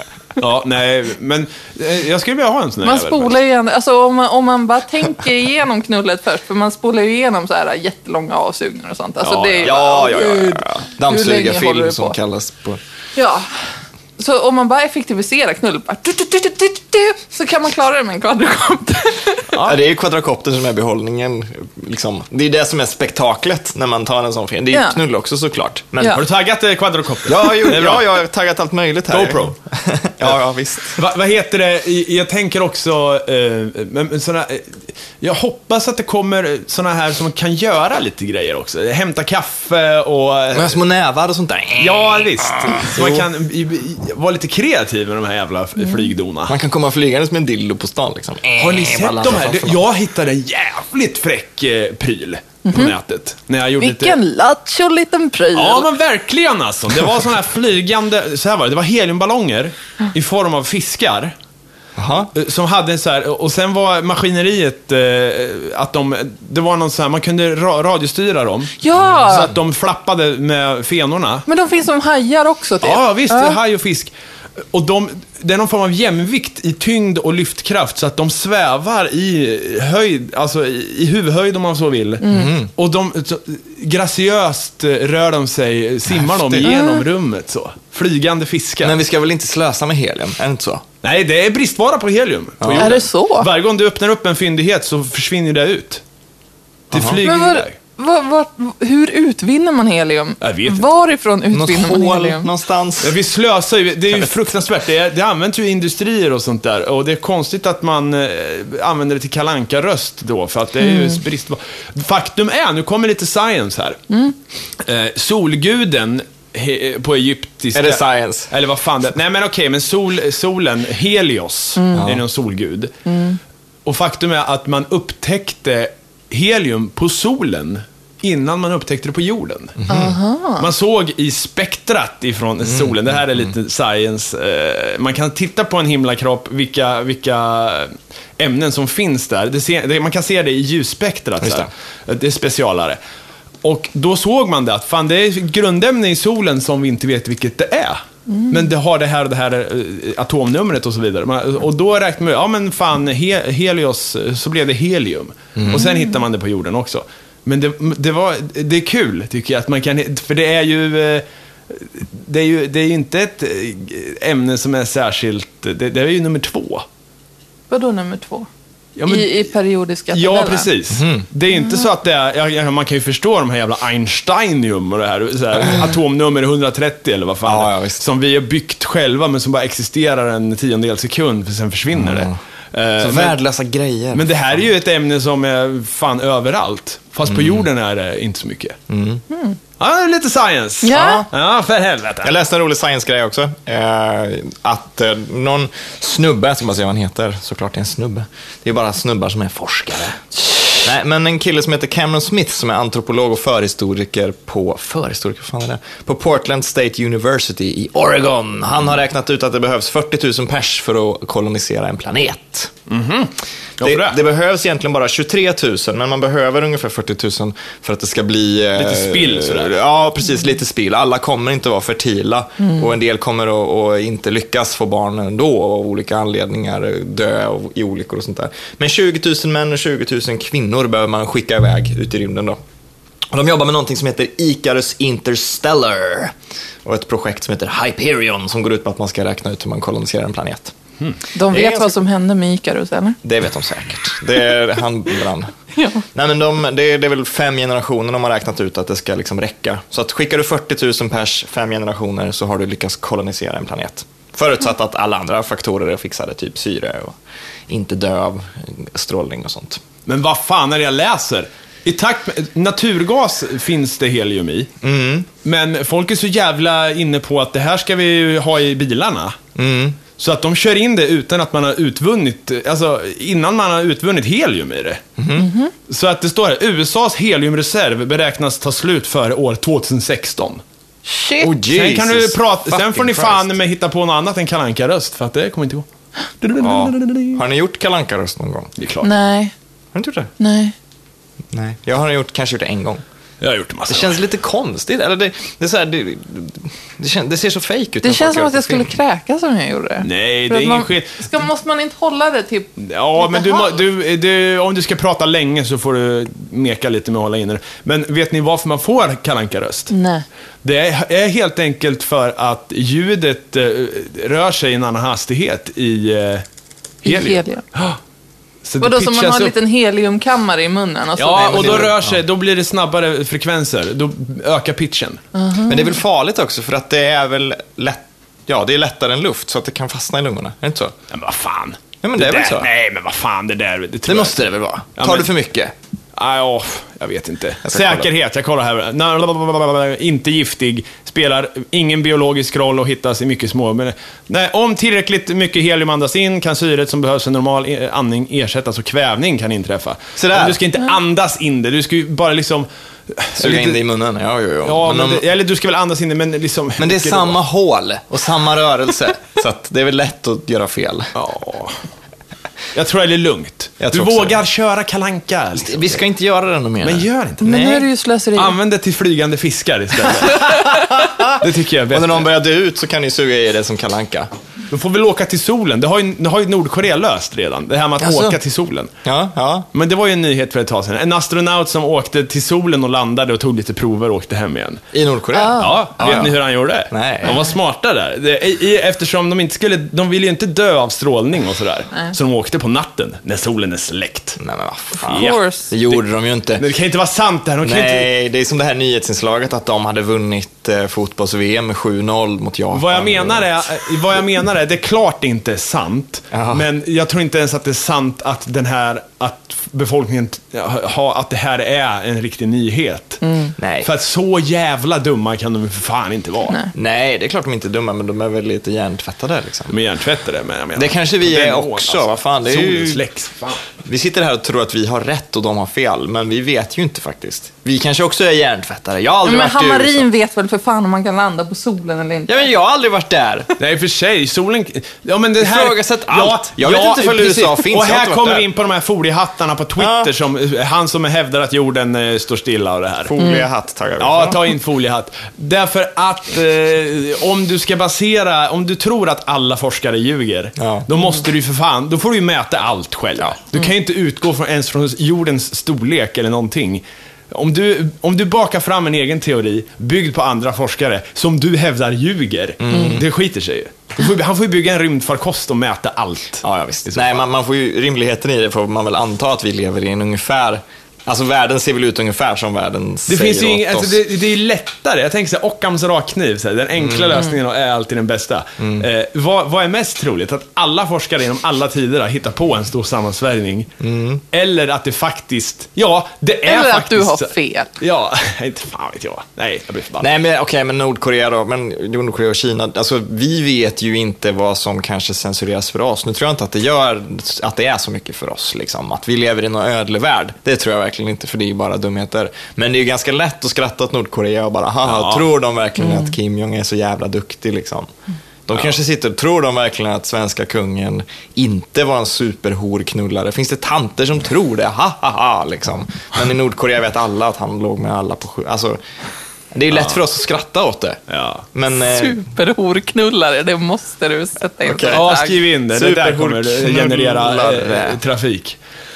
Ja, nej, men eh, jag skulle vilja ha en sån här Man jävel, spolar ju igen, alltså om man, om man bara tänker igenom knullet först, för man spolar ju igenom så här jättelånga avsugningar och sånt. Alltså Ja, det är ju Ja, bara, ja, ja. ja. gud, hur länge håller Dammsugarfilm det som på? kallas på... Ja. Så om man bara effektiviserar knullet, bara, du, du, du, du, du, du, så kan man klara det med en kvadrokopter. Ja, det är ju kvadrakoptern som är behållningen. Liksom. Det är det som är spektaklet när man tar en sån film. Det är ju Ja. knull också såklart. Men... Ja. Har du taggat eh, kvadrokoptern? Ja, jo, Det är bra. ja, jag har taggat allt möjligt här. GoPro. ja, ja, visst. Va, vad heter det, I- jag tänker också, eh, men- men såna, eh, jag hoppas att det kommer eh, såna här som kan göra lite grejer också. Hämta kaffe och... eh, Men små nävar och sånt där. Ja, visst. Så man kan i, i, vara lite kreativ med de här jävla Mm. f- flygdona. Man kan komma flygandes med en dildo på stan liksom. Har ni sett Ballansa de här? alltså. framför någon. Jag hittade en jävligt fräck eh, pryl på nätet. När jag gjorde lite... Mhm. Vilken lattjo liten pryl. Ja, men verkligen alltså. Det var sådana här flygande, så här var det, det var heliumballonger i form av fiskar. Jaha. Eh, Som hade en så här, och sen var maskineriet eh, att de, det var någon så här, man kunde ra- radiostyra dem. Ja. Så att de flappade med fenorna. Men de finns som hajar också typ. Ja, visst. Haj och fisk. Och de, det är någon form av jämvikt i tyngd och lyftkraft så att de svävar i höjd, alltså i, i huvudhöjd om man så vill. Och de, så, graciöst eh, rör de sig, simmar de Häftigt. genom rummet så. Flygande fiskar. Men vi ska väl inte slösa med helium? Är det inte så? Nej, det är bristvara på helium. på jorden. Är det så? Varje gång du öppnar upp en fyndighet så försvinner det ut. Det flyger Men var, iväg. var, var, hur utvinner man helium? Jag vet inte. Varifrån Något utvinner man hål helium? någonstans? Ja, vi slösar ju, det är ju fruktansvärt. Det, är, det används ju i industrier och sånt där. Och det är konstigt att man eh, använder det till kalanka röst då, för att det är ju brist på... Faktum är, nu kommer lite science här. Eh, solguden he, på egyptiska... Är det science? Eller vad fan det Nej men okej, men sol, solen, Helios, är någon solgud. Och faktum är att man upptäckte helium på solen innan man upptäckte det på jorden. Man såg i spektrat ifrån solen, det här är lite science, eh, man kan titta på en himlakropp, vilka, vilka ämnen som finns där. Det ser, det, man kan se det i ljusspektrat. Just så här. Eh, Det är specialare. Och då såg man det att fan, det är grundämne i solen som vi inte vet vilket det är. Mm. Men det har det här och det här eh, atomnumret och så vidare. Man- eh, Och då räknar man ja men fan, he, Helios, eh, så blev det helium. Och sen hittar man det på jorden också. Men det, det, var, det är kul, tycker jag, att man kan, för det är ju... eh, Det är ju, det är ju inte ett eh, ämne som är särskilt... Det, det är ju nummer två. Vadå nummer två? Ja, men- I, I periodiska Ja, tabeller? precis. Mhm. Det är ju inte så att det är, ja, ja, man kan ju förstå de här jävla Einsteinium och det här, så här atomnummer 130 eller vad fan Mm. Ja, det är, ja, visst. Som vi har byggt själva men som bara existerar en tiondel sekund för sen försvinner det. Eh, Mm. Så men, värdelösa grejer. men det här är ju ett ämne som är fan överallt. Fast Mm. på jorden är det inte så mycket. Ja, det är lite science. Ja. ja för helvete. Jag läste en rolig science-grej också. Eh, att eh, någon snubbe, jag ska bara se vad han heter, såklart det är en snubbe. Det är bara snubbar som är forskare. Nej, men en kille som heter Cameron Smith som är antropolog och förhistoriker på, förhistoriker, vad fan är det? På Portland State University i Oregon. Han har räknat ut att det behövs 40 000 pers för att kolonisera en planet. Ja, bra. Det, det behövs egentligen bara 23 000, men man behöver ungefär 40 000 för att det ska bli... eh, Lite spill, sådär. Ja, precis. Lite spill. Alla kommer inte vara fertila och en del kommer att, att inte lyckas få barn ändå av olika anledningar, dö och, i olyckor och sånt där. Men 20 000 män och 20 000 kvinnor behöver man skicka iväg ut i rymden då. Och de jobbar med någonting som heter Icarus Interstellar och ett projekt som heter Hyperion som går ut på att man ska räkna ut hur man koloniserar en planet. De Det är vet ganska- vad som hände med Icarus, eller? Det vet de säkert. Det är, han brann. Ja. Nej, men de, det, är, det är väl fem generationer de har räknat ut att det ska liksom räcka. Så att skickar du 40 000 pers fem generationer så har du lyckats kolonisera en planet. Förutsatt att alla andra faktorer är fixade, typ syre och inte dö av strålning och sånt. Men vad fan är det jag läser? I takt med, naturgas finns det helium i. Mm. Men folk är så jävla inne på att det här ska vi ju ha i bilarna. Mm. Så att de kör in det utan att man har utvunnit, alltså innan man har utvunnit helium i det. Mhm. Mm-hmm. Så att det står här, USAs heliumreserv beräknas ta slut före år 2016. Shit! Oh, sen kan du Jesus prata, sen fucking får ni fan Christ. med hitta på något annat än Kalle röst för att det kommer inte gå. Ja. Har ni gjort Kalle Anka-röst någon gång? Det är klart. Nej, Har ni inte gjort det? nej. Nej. Jag har gjort, kanske gjort det en gång. Jag har gjort det massa Det känns lite konstigt. Eller det, det, är så här, det, det, kän- det ser så fake ut. när Det folk känns som gör att jag skulle film. kräkas om jag gjorde det. Nej, det För är att ingen man- skit. Ska, måste man inte hålla det till... Ja, lite men du, må- halv? du, du, om du ska prata länge så får du meka lite med att hålla inne det. Men vet ni varför man får kalanka röst? Nej. Det är- är helt enkelt för att ljudet eh, rör sig i en annan hastighet i eh, helium. helium. Ja. Så det Vadå, som man pitchas har en upp. liten heliumkammare i munnen? Och så Ja, och då det- rör sig, då blir det snabbare frekvenser. Då ökar pitchen. Men det är väl farligt också för att det är väl lätt, ja, det är lättare än luft så att det kan fastna i lungorna. Är det inte så? Men vad fan. Ja, men det är väl där, så. Nej, men vad fan, det där, det tror Det jag- måste det väl vara? Ja, Tar men- du för mycket? Nej, åh, jag vet inte. Jag ska Säkerhet, jag kollar här. Nej, blablabla, Inte giftig, spelar ingen biologisk roll och hittas i mycket små... Men, nej, om tillräckligt mycket helium andas in kan syret som behövs för normal eh, andning ersättas och kvävning kan inträffa. Så där. Men Du ska inte andas in det, du ska ju bara liksom... Mm. Suga in lite- det i munnen? Ja, jo, jo. Ja, men, men om, det, eller du ska väl andas in det, men liksom... men det är mycket då. samma hål och samma rörelse. så att det är väl lätt att göra fel. Ja. Jag tror det är lugnt. Jag du tror också vågar köra kalanka. Liksom. Vi ska inte göra det ännu mer. Men gör inte det. Men nu Nej. är det ju slöseri. Använd det till flygande fiskar istället. det tycker jag är Och när bättre. någon börjar dö ut så kan ni suga i det som kalanka. De får väl åka till solen. Det har ju, det har ju Nordkorea löst redan, det här med att Jaså? åka till solen. Ja, ja. Men det var ju en nyhet för ett tag sedan. En astronaut som åkte till solen och landade och tog lite prover och åkte hem igen. I Nordkorea? Ja, vet Ah, ja. ni hur han gjorde? Nej. De var smarta där. Det- i- i- Eftersom de inte skulle, de ville ju inte dö av strålning och sådär. Så de åkte på natten, när solen är släckt. Nej, men vad fan. Ja. Of course. Det gjorde de ju inte. Men det kan inte vara sant det här. De kan inte... Nej, det är som det här nyhetsinslaget att de hade vunnit eh, fotbolls-VM med 7-0 mot Japan. Vad jag, menar är, eh, vad jag menar är, det är klart det inte är sant, Ja. men jag tror inte ens att det är sant att den här, att befolkningen, t- ha, att det här är en riktig nyhet. Nej. För att så jävla dumma kan de för fan inte vara. Nej, det är klart de inte är dumma, men de är väl lite hjärntvättade. Liksom. De är hjärntvättade, men jag menar. Det kanske vi på den är nivån, också, vad fan, det är Solen ju- släcks, fan. Vi sitter här och tror att vi har rätt och de har fel, men vi vet ju inte faktiskt. Vi kanske också är hjärntvättare. Jag har aldrig Men varit i USA. Hammarin vet väl för fan om man kan landa på solen eller inte? Ja, men jag har aldrig varit där. Nej, för sig. Solen... Ja, men det här... Ifrågasätt allt. Jag vet inte ifall precis. USA finns. Och Jag har här inte varit kommer där. vi in på de här foliehattarna på Twitter, Ja. som, han som hävdar att jorden eh, står stilla och det här. Foliehatt taggar vi. Ja, ta in foliehatt. Därför att eh, om du ska basera, om du tror att alla forskare ljuger, Ja. då måste du ju för fan, då får du ju mäta allt själv. Du kan ju inte utgå från, ens från jordens storlek eller någonting. Om du, om du bakar fram en egen teori byggd på andra forskare som du hävdar ljuger, Mm. det skiter sig ju. Du får, han får ju bygga en rymdfarkost och mäta allt. Ja, ja visst. Nej, man, man får ju, rimligheten i det får man väl anta att vi lever i en ungefär... Alltså världen ser väl ut ungefär som världen Det, säger finns ju åt ing, alltså, oss. det, det är lättare. Jag tänker så här, Ockhams rakkniv, så här, den enkla Mm. lösningen är alltid den bästa. Eh, vad, vad är mest troligt? Att alla forskare genom alla tider har hittat på en stor sammansvärjning? Mm. Eller att det faktiskt, ja, det är Eller att faktiskt... du har fel. Ja, inte fan vet jag. Nej, jag blir förbannad. Nej, men okej, men Nordkorea då. Men Nordkorea och Kina. Alltså, vi vet ju inte vad som kanske censureras för oss. Nu tror jag inte att det gör att det är så mycket för oss. Liksom. Att vi lever i någon ödlevärld. Det tror jag verkligen inte, för det är ju bara dumheter. Men det är ju ganska lätt att skratta åt Nordkorea och bara, haha, Ja. tror de verkligen att Kim Jong är så jävla duktig? Liksom? De kanske sitter, tror de verkligen att svenska kungen inte var en superhorknullare? Finns det tanter som tror det? Ha, ha, ha, liksom. Men i Nordkorea vet alla att han låg med alla på sju. Alltså, det är ju lätt för oss att skratta åt det. Ja. Men, eh, Superhorknullare, det måste du sätta in. Okej. som Ja, tagg. skriv in det. Det där kommer generera eh, trafik.